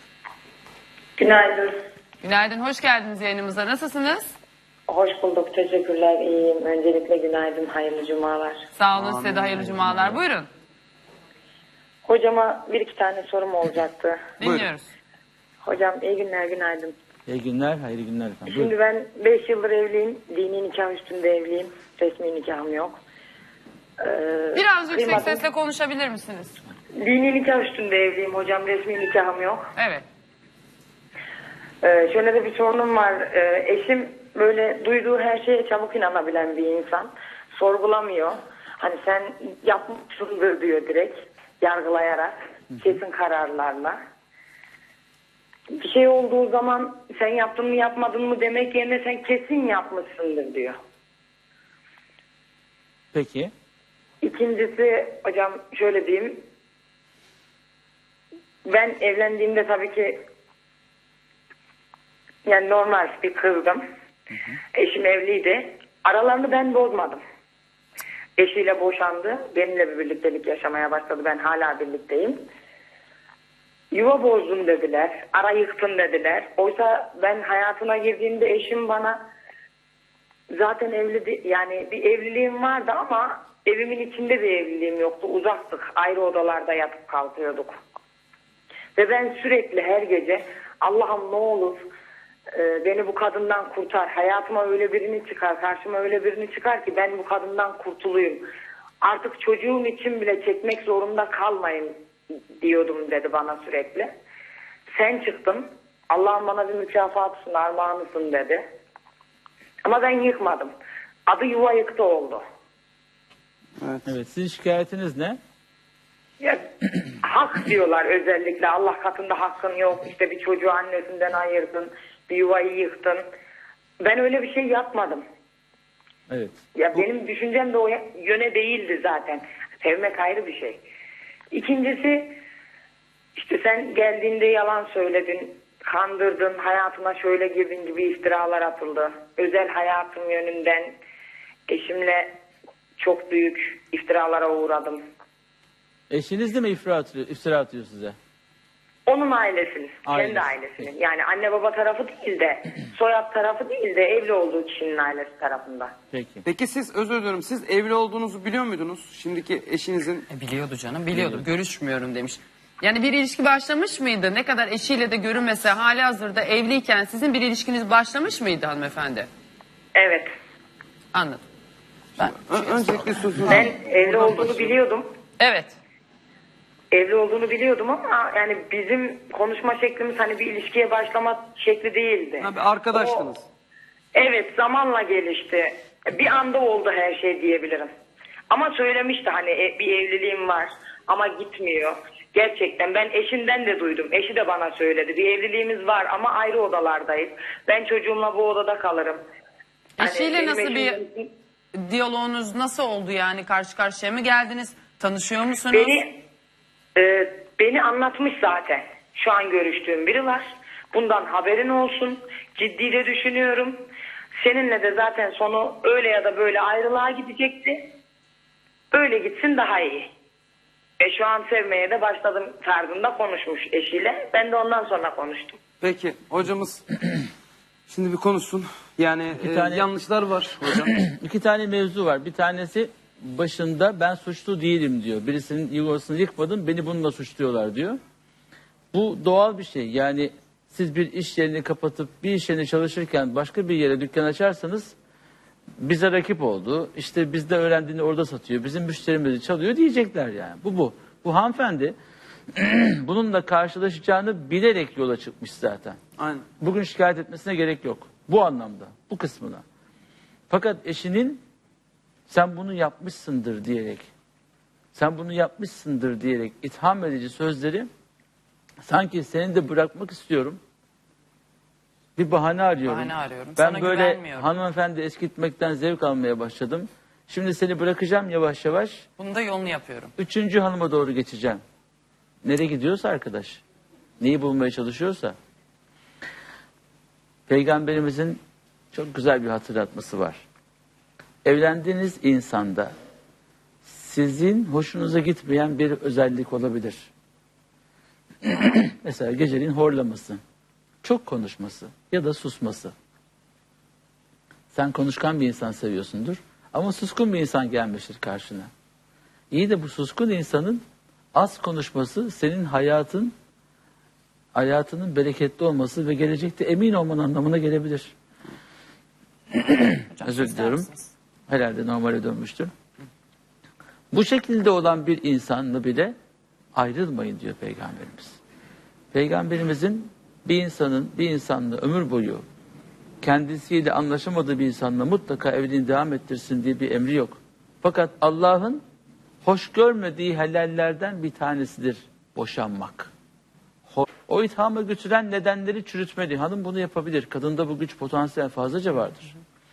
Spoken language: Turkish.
Günaydın. Günaydın, hoş geldiniz yayınımıza. Nasılsınız? Hoş bulduk. Teşekkürler. İyiyim. Öncelikle günaydın. Hayırlı cumalar. Sağ olun, size de hayırlı cumalar. Buyurun, Hocama bir iki tane sorum olacaktı. dinliyoruz. Hocam iyi günler, günaydın. İyi günler, hayırlı günler efendim. Buyurun. Şimdi ben 5 yıldır evliyim. Dini nikah üstünde evliyim. Resmi nikahım yok. Ee, Biraz yüksek kıymadım. sesle konuşabilir misiniz? Dini nikah üstünde evliyim hocam. Resmi nikahım yok. Evet. Ee, şöyle de bir sorunum var. Ee, eşim böyle duyduğu her şeye çabuk inanabilen bir insan. Sorgulamıyor. Hani sen yapmışsındır diyor direkt. Yargılayarak. Kesin kararlarla. Bir şey olduğu zaman sen yaptın mı yapmadın mı demek yerine sen kesin yapmışsındır diyor. Peki. İkincisi hocam şöyle diyeyim. Ben evlendiğimde tabii ki yani normal bir kızdım. Eşim evliydi. Aralarını ben bozmadım. Eşiyle boşandı. Benimle bir birliktelik yaşamaya başladı. Ben hala birlikteyim. Yuva bozdun dediler. Ara yıktın dediler. Oysa ben hayatına girdiğimde eşim bana zaten evli yani bir evliliğim vardı ama evimin içinde bir evliliğim yoktu. Uzaktık. Ayrı odalarda yatıp kalkıyorduk. Ve ben sürekli her gece Allah'ım ne olur e, beni bu kadından kurtar. Hayatıma öyle birini çıkar, karşıma öyle birini çıkar ki ben bu kadından kurtulayım. Artık çocuğum için bile çekmek zorunda kalmayın diyordum dedi bana sürekli. Sen çıktın. Allah'ım bana bir mükafatısın, armağanısın dedi. Ama ben yıkmadım. Adı yuva yıktı oldu. Evet, sizin şikayetiniz ne? Ya, hak diyorlar özellikle. Allah katında hakkın yok. İşte bir çocuğu annesinden ayırdın bir yuvayı yıktın. Ben öyle bir şey yapmadım. Evet. ya benim düşüncem de o yöne değildi zaten. Sevmek ayrı bir şey. İkincisi işte sen geldiğinde yalan söyledin kandırdın hayatıma şöyle girdin gibi iftiralar atıldı. Özel hayatım yönünden eşimle çok büyük iftiralara uğradım Eşiniz de mi iftira atıyor, iftira atıyor size? Onun ailesinin, Ailesi. kendi ailesinin. Yani anne baba tarafı değil de, soyad tarafı değil de evli olduğu kişinin ailesi tarafında. Peki. Peki siz özür diliyorum siz evli olduğunuzu biliyor muydunuz? Şimdiki eşinizin E, biliyordu canım, biliyordu. Görüşmüyorum demiş. Yani bir ilişki başlamış mıydı? Ne kadar eşiyle de görünmese hali hazırda evliyken sizin bir ilişkiniz başlamış mıydı hanımefendi? Evet. Anladım. Ben, Ö- öncelikle sözünü Ben evli olduğunu biliyordum. evet. Evli olduğunu biliyordum ama yani bizim konuşma şeklimiz hani bir ilişkiye başlama şekli değildi. Ha, bir arkadaştınız. O- evet zamanla gelişti. Bir anda oldu her şey diyebilirim. Ama söylemişti hani e, bir evliliğim var ama gitmiyor. Gerçekten ben eşinden de duydum. Eşi de bana söyledi. Bir evliliğimiz var ama ayrı odalardayız. Ben çocuğumla bu odada kalırım. Hani Eşiyle nasıl bir eşim- diyaloğunuz nasıl oldu yani? Karşı karşıya mı geldiniz? Tanışıyor musunuz? Beni e, beni anlatmış zaten. Şu an görüştüğüm biri var. Bundan haberin olsun. Ciddi de düşünüyorum. Seninle de zaten sonu öyle ya da böyle ayrılığa gidecekti. Öyle gitsin daha iyi. E şu an sevmeye de başladım tarzında konuşmuş eşiyle. Ben de ondan sonra konuştum. Peki hocamız şimdi bir konuşsun. Yani e, tane- yanlışlar var hocam. İki tane mevzu var. Bir tanesi başında ben suçlu değilim diyor. Birisinin yuvasını yıkmadım, beni bununla suçluyorlar diyor. Bu doğal bir şey. Yani siz bir iş yerini kapatıp bir iş yerine çalışırken başka bir yere dükkan açarsanız bize rakip oldu. İşte bizde öğrendiğini orada satıyor. Bizim müşterimizi çalıyor diyecekler yani. Bu bu. Bu hanımefendi bununla karşılaşacağını bilerek yola çıkmış zaten. Aynen. Bugün şikayet etmesine gerek yok. Bu anlamda, bu kısmına. Fakat eşinin sen bunu yapmışsındır diyerek, sen bunu yapmışsındır diyerek itham edici sözleri sanki seni de bırakmak istiyorum. Bir bahane arıyorum. Bahane arıyorum. Ben Sana böyle hanımefendi eskitmekten zevk almaya başladım. Şimdi seni bırakacağım yavaş yavaş. Bunu da yolunu yapıyorum. Üçüncü hanıma doğru geçeceğim. Nereye gidiyorsa arkadaş. Neyi bulmaya çalışıyorsa. Peygamberimizin çok güzel bir hatırlatması var. Evlendiğiniz insanda sizin hoşunuza gitmeyen bir özellik olabilir. Mesela geceliğin horlaması, çok konuşması ya da susması. Sen konuşkan bir insan seviyorsundur ama suskun bir insan gelmiştir karşına. İyi de bu suskun insanın az konuşması senin hayatın hayatının bereketli olması ve gelecekte emin olman anlamına gelebilir. Özür diliyorum. Herhalde normale dönmüştür. Bu şekilde olan bir insanla bile ayrılmayın diyor Peygamberimiz. Peygamberimizin bir insanın bir insanla ömür boyu kendisiyle anlaşamadığı bir insanla mutlaka evliliğini devam ettirsin diye bir emri yok. Fakat Allah'ın hoş görmediği helallerden bir tanesidir boşanmak. O ithama götüren nedenleri çürütmeli. Hanım bunu yapabilir. Kadında bu güç potansiyel fazlaca vardır.